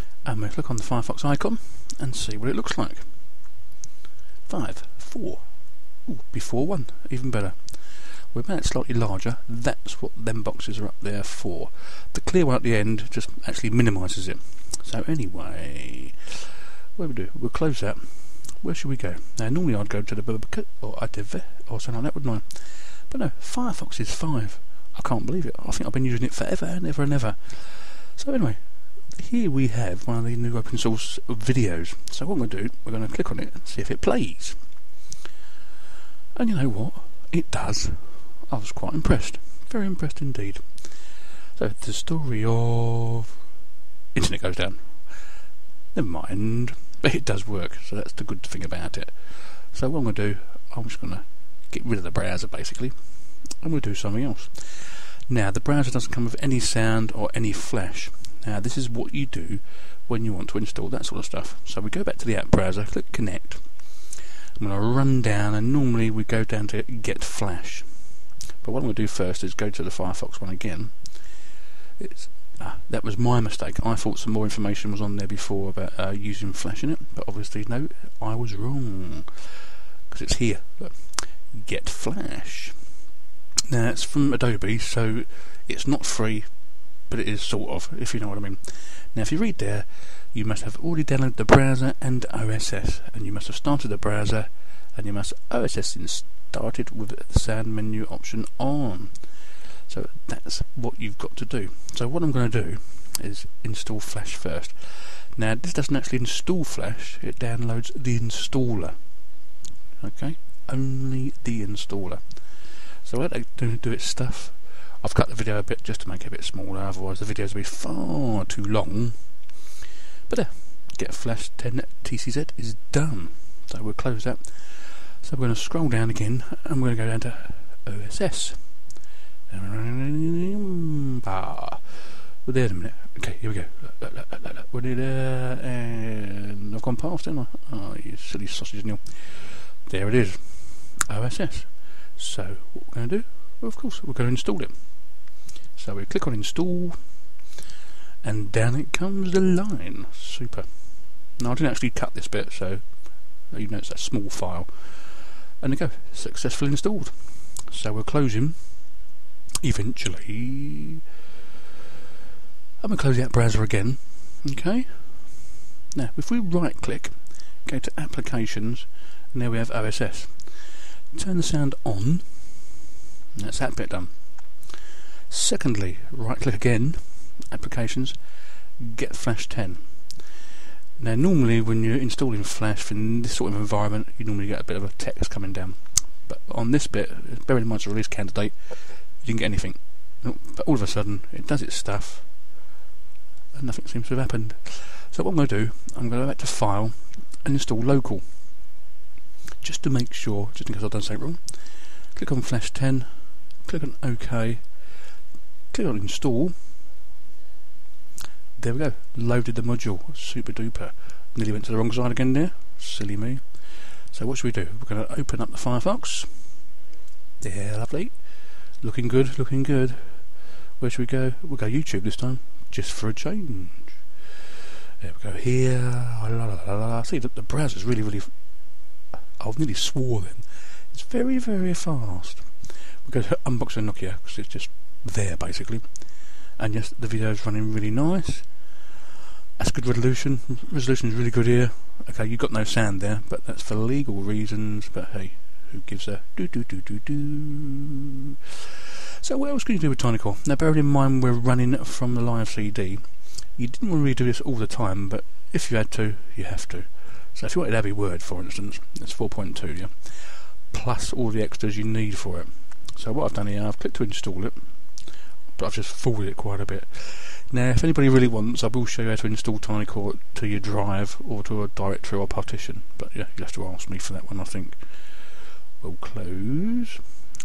and we'll click on the Firefox icon and see what it looks like. Five, four, Ooh, before one, even better. We're about slightly larger, that's what them boxes are up there for. The clear one at the end just actually minimises it. So anyway, what we do? We'll close that. Where should we go? Now normally I'd go to the or or something like that, wouldn't I? But no, Firefox is 5. I can't believe it. I think I've been using it forever and ever and ever. So anyway, here we have one of the new open source videos. So what we're going to do, we're going to click on it and see if it plays. And you know what? It does. I was quite impressed. Very impressed indeed. So the story of internet goes down. Never mind. But it does work, so that's the good thing about it. So what I'm going to do, I'm just going to get rid of the browser basically. I'm going to do something else. Now the browser doesn't come with any sound or any flash. Now this is what you do when you want to install that sort of stuff. So we go back to the app browser, click connect, I'm going to run down and normally we go down to get flash but what I'm going to do first is go to the Firefox one again. It's ah, that was my mistake. I thought some more information was on there before about uh, using flash in it but obviously no I was wrong. Because it's here. Look, get flash. Now it's from Adobe so it's not free but it is sort of if you know what I mean. Now if you read there you must have already downloaded the browser and OSS, and you must have started the browser, and you must OSS in started with the sound menu option on. So that's what you've got to do. So what I'm going to do is install Flash first. Now this doesn't actually install Flash, it downloads the installer. Okay, only the installer. So let it do, do its stuff. I've cut the video a bit just to make it a bit smaller, otherwise the videos will be far too long. But there, get flash 10 TCZ is done. So we'll close that. So we're going to scroll down again and we're going to go down to OSS. Ah, we're there in a minute. Okay, here we go. We're there, and I've gone past, didn't I? Oh, you silly sausage, Neil. There it is. OSS. So, what we're going to do? Well, of course, we're going to install it. So we click on install and down it comes the line. Super. Now I didn't actually cut this bit, so you know it's a small file. And there go, successfully installed. So we'll close him eventually. I'm going to close the app browser again. Okay. Now, if we right click, go to applications, and there we have OSS. Turn the sound on, that's that bit done. Secondly, right click again, applications, get Flash 10. Now normally when you're installing Flash in this sort of environment you normally get a bit of a text coming down. But on this bit, bearing in mind it's a release candidate, you didn't get anything. But all of a sudden it does its stuff and nothing seems to have happened. So what I'm going to do, I'm going to go back to File and install Local. Just to make sure, just in case I've done something wrong. click on Flash 10, click on OK, click on Install. There we go, loaded the module, super duper. Nearly went to the wrong side again there, silly me. So what should we do? We're going to open up the Firefox. Yeah, lovely. Looking good, looking good. Where should we go? We'll go YouTube this time, just for a change. There we go. Here, la la la la. See, the, the browser's really, really. I've nearly swore then. It's very, very fast. We'll go to unbox unboxing Nokia because it's just there basically. And yes, the video is running really nice. That's good resolution. Resolution is really good here. Okay, you've got no sound there, but that's for legal reasons. But hey, who gives a do do do do do? So what else can you do with Tiny Core? Now, bearing in mind we're running from the live CD, you didn't want to really do this all the time, but if you had to, you have to. So if you wanted AbiWord, for instance, it's 4.2, yeah, plus all the extras you need for it. So what I've done here, I've clicked to install it, but I've just fooled it quite a bit. Now, if anybody really wants, I will show you how to install TinyCore to your drive or to a directory or partition. But yeah, you have to ask me for that one, I think. We'll close.